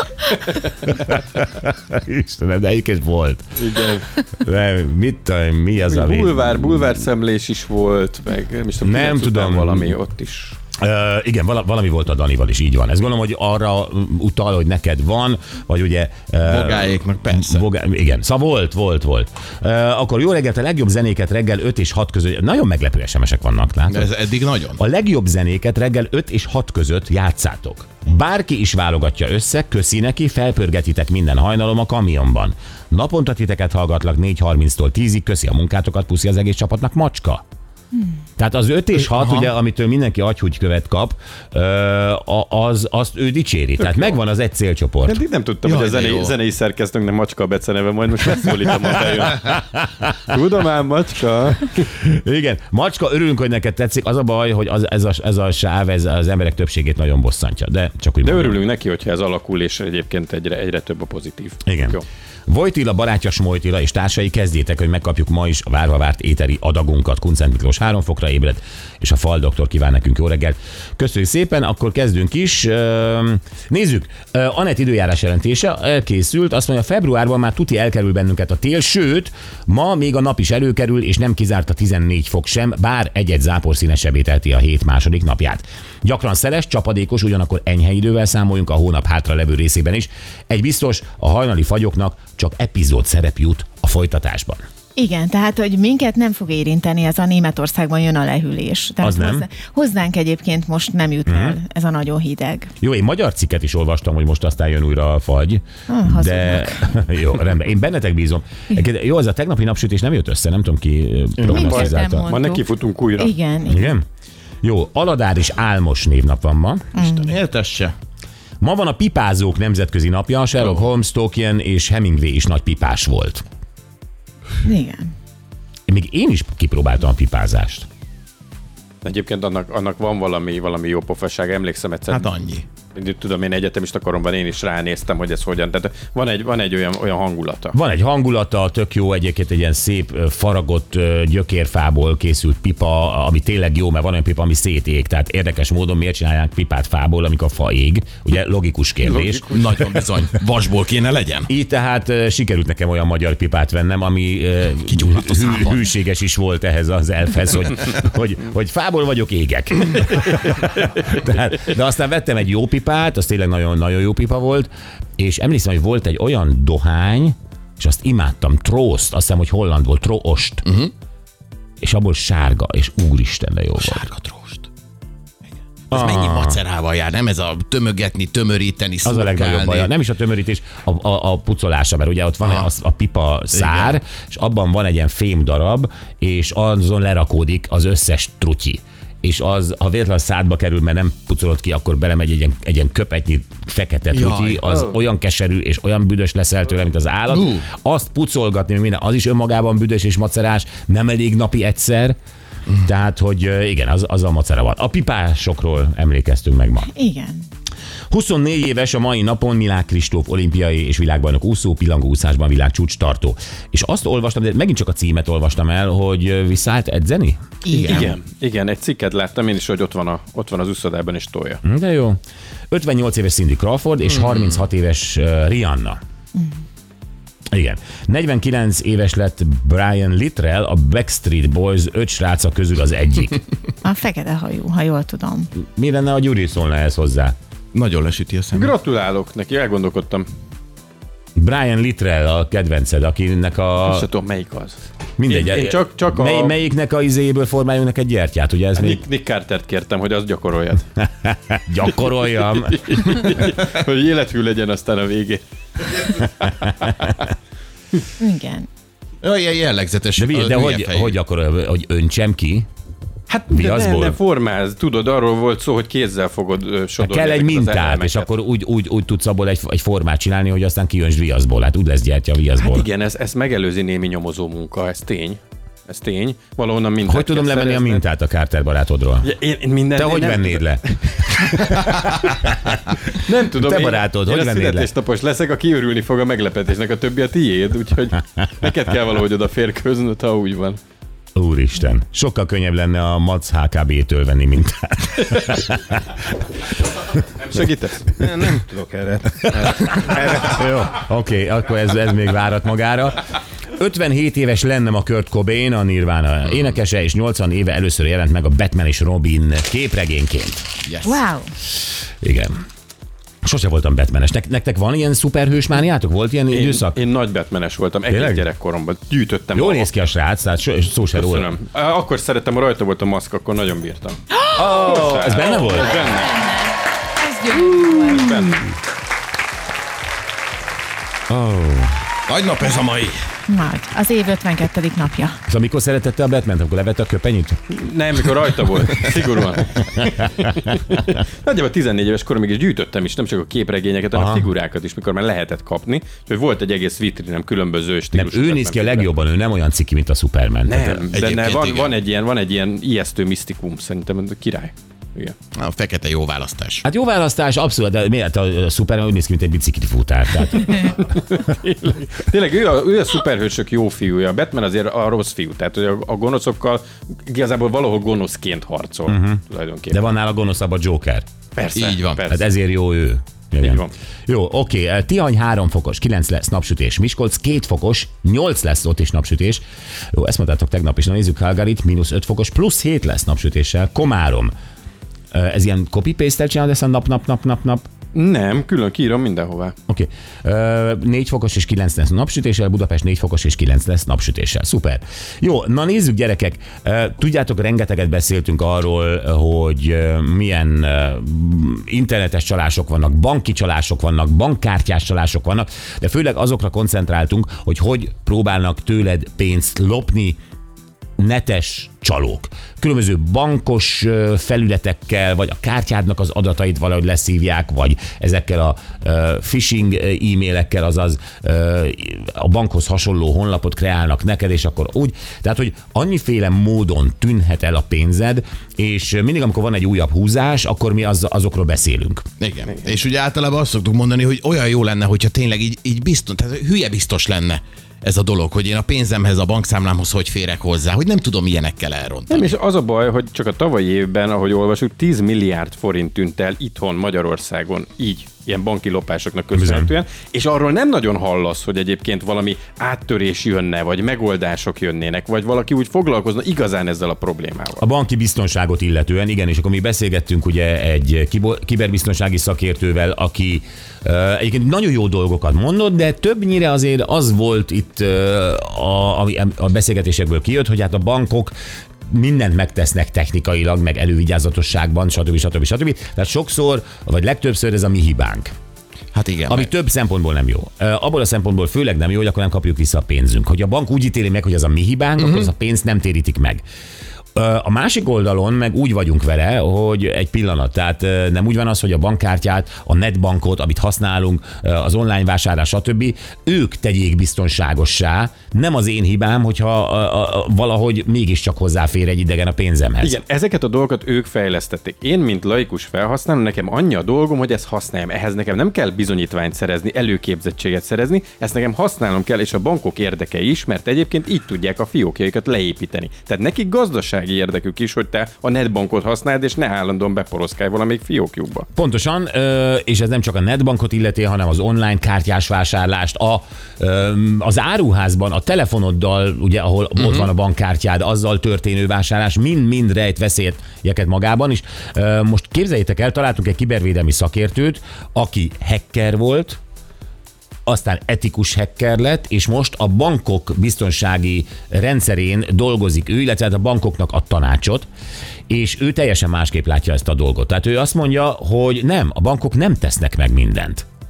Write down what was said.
Istenem, de egyébként volt. Igen. De mit, tudom, mi az a vég- Bulvár, bulvár szemlés is volt, meg nem is tudom, Nem kilenc tudom. után valami ott is. Ö, igen, vala, valami volt a Danival is, így van. Ez gondolom, hogy arra utal, hogy neked van, vagy ugye... ö, Bogáéknak persze. Bogá... Igen, szóval volt, volt, volt. Ö, akkor jó reggelt, a legjobb zenéket reggel 5 és 6 között, nagyon meglepő SMS-ek vannak, De látod? ez eddig nagyon. A legjobb zenéket reggel 5 és 6 között játszátok. Bárki is válogatja össze, köszi neki, felpörgetitek minden hajnalom a kamionban. Naponta titeket hallgatlak 4.30-tól 10-ig, köszi a munkátokat, puszi az egész csapatnak, macska. Tehát az 5 és 6, ugye, amitől mindenki agyhúgykövet kap, ö, a- az, azt ő dicséri. Tehát megvan az egy célcsoport. Eddig nem tudtam, Jaj, hogy a de zenei, jó. zenei szerkesztőnknek macska a beceneve, majd most megszólítom, ha bejön. Tudom ám, macska. Igen, macska, örülünk, hogy neked tetszik. Az a baj, hogy az, ez, a, ez a sáv ez az emberek többségét nagyon bosszantja. De csak úgy De mondom. örülünk neki, hogyha ez alakul, és egyébként egyre, egyre több a pozitív. Igen. Jó. Vojtila, barátja Smojtila és társai kezdjétek, hogy megkapjuk ma is a várva várt éteri adagunkat. Kuncent Miklós három fokra ébred, és a fal doktor kíván nekünk jó reggelt. Köszönjük szépen, akkor kezdünk is. Öm, Nézzük, Ö, Anett időjárás jelentése elkészült, azt mondja, februárban már tuti elkerül bennünket a tél, sőt, ma még a nap is előkerül, és nem kizárt a 14 fok sem, bár egy-egy zápor színesebbé teheti a hét második napját. Gyakran szeles, csapadékos, ugyanakkor enyhe idővel számoljunk a hónap hátra levő részében is. Egy biztos, a hajnali fagyoknak csak epizód szerep jut a folytatásban. Igen, tehát, hogy minket nem fog érinteni ez a Németországban jön a lehűlés. Tehát Az nem. Mhm. hozzá- Hozzánk egyébként most nem jut el ez a nagyon hideg. Jó, én magyar cikket is olvastam, hogy most aztán jön újra a fagy. Ah, de jó, rendben. Én bennetek bízom. Egyébként Jó, az a tegnapi napsütés nem jött össze, nem tudom ki ö, Mindketten prognosztizálta. mondtuk. Ma neki futunk újra. Igen, igen. Igen? Jó, Aladár és Álmos névnap van ma. Isten éltesse. Ma van a pipázók nemzetközi napja, Sherlock Holmes, Tolkien és Hemingway is nagy pipás volt. igen. Még én is kipróbáltam a pipázást. Egyébként annak, annak van valami, valami jó pofasság, emlékszem egyszer. Hát annyi. tudom, én egyetemista koromban én is ránéztem, hogy ez hogyan. Tehát van egy, van egy olyan, olyan hangulata. Van egy hangulata, tök jó egyébként egy ilyen szép ö, faragott ö, gyökérfából készült pipa, ami tényleg jó, mert van olyan pipa, ami szétég. Tehát érdekes módon miért csinálják pipát fából, amikor a fa ég. Ugye logikus kérdés. Nagyon bizony. Vasból kéne legyen. Így tehát ö, sikerült nekem olyan magyar pipát vennem, ami ö, Kigyulladt a szában. hűséges is volt ehhez az elfhez, hogy, hogy, hogy fából vagyok égek. tehát, de aztán vettem egy jó pipát, az tényleg nagyon-nagyon jó pipa volt, és emlékszem, hogy volt egy olyan dohány, és azt imádtam, trószt, azt hiszem, hogy holland volt, troost, uh-huh. és abból sárga, és úristen, de jó volt. Sárga tróst. Ah. Igen. Ez mennyi macerával jár, nem ez a tömögetni, tömöríteni, Az a szurkálni. legnagyobb baj. Nem is a tömörítés, a, a, a pucolása, mert ugye ott van az, a pipa szár, Igen. és abban van egy ilyen fém darab, és azon lerakódik az összes trutyi. És az, ha véletlenül a szádba kerül, mert nem pucolod ki, akkor belemegy egy ilyen, egy ilyen köpetnyi fekete trutyi, Jaj. az olyan keserű és olyan büdös leszel tőle, mint az állat. Hú. Azt pucolgatni, meg minden, az is önmagában büdös és macerás, nem elég napi egyszer. Mm. Tehát, hogy ö, igen, az, az a macera van. A pipásokról emlékeztünk meg ma. igen. 24 éves a mai napon Milák Kristóf olimpiai és világbajnok úszó, pillangóúszásban világcsúcs tartó. És azt olvastam, de megint csak a címet olvastam el, hogy ö, visszaállt edzeni? Igen. Igen, igen, egy cikket láttam én is, hogy ott van, a, ott van az üszodában és tolja. De jó. 58 éves Cindy Crawford és 36 éves ö, Rihanna. Igen. 49 éves lett Brian Littrell, a Backstreet Boys öt sráca közül az egyik. A fekete hajú, ha jól tudom. Mi lenne, ha Gyuri szólna ehhez hozzá? Nagyon lesüti a szemem. Gratulálok neki, elgondolkodtam. Brian Littrell a kedvenced, akinek a... Azt se tudom, melyik az. Mindegy. Én- én csak- csak a- Hát Mely, Melyiknek a izéből formáljon egy gyertyát, ugye ez még Nick, Nick Cartert kértem, hogy azt gyakoroljad. gyakoroljam. hogy élethű legyen aztán a végén. Igen. Olyan jellegzetes. De, mi, ö, de milyen hogy, fejű. hogy gyakoroljam, hogy öntsem ki? Hát Viaszból. de, de formáz, tudod, arról volt szó, hogy kézzel fogod ö, Hát sodorni. kell egy ezeket az mintát, elemeket. és akkor úgy, úgy, úgy tudsz abból egy, egy formát csinálni, hogy aztán kiöntsd viaszból. Hát úgy lesz gyertya a viaszból. Hát igen, ez, ez megelőzi némi nyomozó munka, ez tény. Ez tény. Valahonnan mintát hogy tudom kell levenni a szerezni. mintát a Carter barátodról? Ja, Én, én minden, Te én hogy nem vennéd le? Nem tudom, Te barátod, én, hogy én a vennéd le? születésnapos leszek, aki örülni fog a meglepetésnek, a többi a tiéd, úgyhogy neked kell valahogy odaférkőznöd, ha úgy van. Úristen, sokkal könnyebb lenne a Mac HKB-től venni mintát. Nem segítesz? Nem tudok erre. Jó, oké, okay, akkor ez, ez még várat magára. 57 éves lennem a Kurt Cobain, a Nirvana énekese, és 80 éve először jelent meg a Batman és Robin képregényként. Yes. Wow. Igen. Sose voltam Batmanes. Nek- nektek van ilyen szuperhős mániátok? Volt ilyen én, Én, időszak? Én, én nagy Batmanes voltam egész Tényleg? gyerekkoromban. Gyűjtöttem. Jól a- néz ki a srác, tehát so, szó se róla. Köszönöm. Á, Akkor szerettem, ha rajta volt a maszk, akkor nagyon bírtam. Ah, Oh, ez benne volt? Benne. Ez gyönyörű volt. Benne. Nagy nap ez a mai. Nagy. Az év 52. napja. Szóval mikor szeretette a Batman-t, amikor levette a köpenyét? Nem, mikor rajta volt, szigorúan. Nagyjából 14 éves koromig is gyűjtöttem is, nem csak a képregényeket, hanem figurákat is, mikor már lehetett kapni. Úgyhogy volt egy egész vitrinem különböző Nem, stílusú. ő néz ki a legjobban, ő nem olyan ciki, mint a Superman. Tehát, Nem, de ne, Egyébként van, igen. van, egy ilyen, van egy ilyen ijesztő misztikum, szerintem ez király. Igen. A fekete jó választás. Hát jó választás, abszolút, de miért a, a Superman úgy néz ki, mint egy bicikli futár. Tehát, Tényleg ő a, ő a szuperhősök jó fiúja, a Batman azért a rossz fiú, tehát hogy a, a gonoszokkal igazából valahol gonoszként harcol uh-huh. de tulajdonképpen. van nála gonoszabb a Joker. persze, Így van. Hát Persze. ezért jó ő. Igen. Így van. Jó, oké, eh, Tihany 3 fokos, 9 lesz napsütés, Miskolc 2 fokos, 8 lesz ott is napsütés. Jó, ezt mondtátok tegnap is, na nézzük Calgaryt, mínusz 5 fokos, plusz 7 lesz napsütéssel, Komárom. Eh, Ez ilyen copy-paste-tel csinálod ezt a nap, nap, nap, nap, nap? Nem, külön kiírom mindenhová. Oké. Okay. 4 fokos és 9 lesz napsütéssel, Budapest 4 fokos és 9 lesz napsütéssel. Szuper. Jó, na nézzük gyerekek. Ö, Tudjátok, rengeteget beszéltünk arról, hogy ö, milyen ö, internetes csalások vannak, banki csalások vannak, bankkártyás csalások vannak, de főleg azokra koncentráltunk, hogy hogy próbálnak tőled pénzt lopni, netes csalók. Különböző bankos ö, felületekkel, vagy a kártyádnak az adatait valahogy leszívják, vagy ezekkel a ö, phishing ö, e-mailekkel, azaz ö, a bankhoz hasonló honlapot kreálnak neked, és akkor úgy. Tehát, hogy annyiféle módon tűnhet el a pénzed, és mindig, amikor van egy újabb húzás, akkor mi az, azokról beszélünk. Igen. Igen. És ugye általában azt szoktuk mondani, hogy olyan jó lenne, hogyha tényleg így, így biztos, tehát hülye biztos lenne ez a dolog, hogy én a pénzemhez, a bankszámlámhoz hogy férek hozzá, hogy nem tudom ilyenekkel elrontani. Nem, és az a baj, hogy csak a tavalyi évben, ahogy olvasjuk, 10 milliárd forint tűnt el itthon Magyarországon így ilyen banki lopásoknak köszönhetően, és arról nem nagyon hallasz, hogy egyébként valami áttörés jönne, vagy megoldások jönnének, vagy valaki úgy foglalkozna igazán ezzel a problémával. A banki biztonságot illetően, igen, és akkor mi beszélgettünk ugye egy kibo- kiberbiztonsági szakértővel, aki ö, egyébként nagyon jó dolgokat mondott, de többnyire azért az volt itt ö, a, ami a beszélgetésekből kijött, hogy hát a bankok mindent megtesznek technikailag, meg elővigyázatosságban, stb. stb. stb. Tehát sokszor, vagy legtöbbször ez a mi hibánk. Hát igen. Ami Amit... több szempontból nem jó. Ö, Abból a szempontból főleg nem jó, hogy akkor nem kapjuk vissza a pénzünk. Hogy a bank úgy ítéli meg, hogy az a mi hibánk, uh-huh. akkor az a pénzt nem térítik meg. Ö, A másik oldalon meg úgy vagyunk vele, hogy egy pillanat, tehát ö, nem úgy van az, hogy a bankkártyát, a netbankot, amit használunk, ö, az online vásárlás, stb. ők tegyék biztonságossá, nem az én hibám, hogyha ö, ö, ö, valahogy mégiscsak hozzáfér egy idegen a pénzemhez. Igen, ezeket a dolgokat ők fejlesztették. Én, mint laikus felhasználó, nekem annyi a dolgom, hogy ezt használjam. Ehhez nekem nem kell bizonyítványt szerezni, előképzettséget szerezni, ezt nekem használnom kell, és a bankok érdeke is, mert egyébként így tudják a fiókjaikat leépíteni. Tehát nekik gazdasági érdekük is, hogy te a netbankot használd, és ne állandóan beporoszkálj valamelyik fiókjukba. Pontosan, ö, és ez nem csak a netbankot illeti, hanem az online kártyás vásárlást, a, ö, az áruházban a telefonoddal, ugye, ahol mm-hmm. ott van a bankkártyád, azzal történő vásárlás mind-mind rejt veszélyeket magában is. Ö, Most képzeljétek el, találtunk egy kibervédelmi szakértőt, aki hacker volt, aztán etikus hacker lett, és most a bankok biztonsági rendszerén dolgozik ő, illetve hát a bankoknak ad tanácsot, és ő teljesen másképp látja ezt a dolgot. Tehát ő azt mondja, hogy nem, a bankok nem tesznek meg mindent.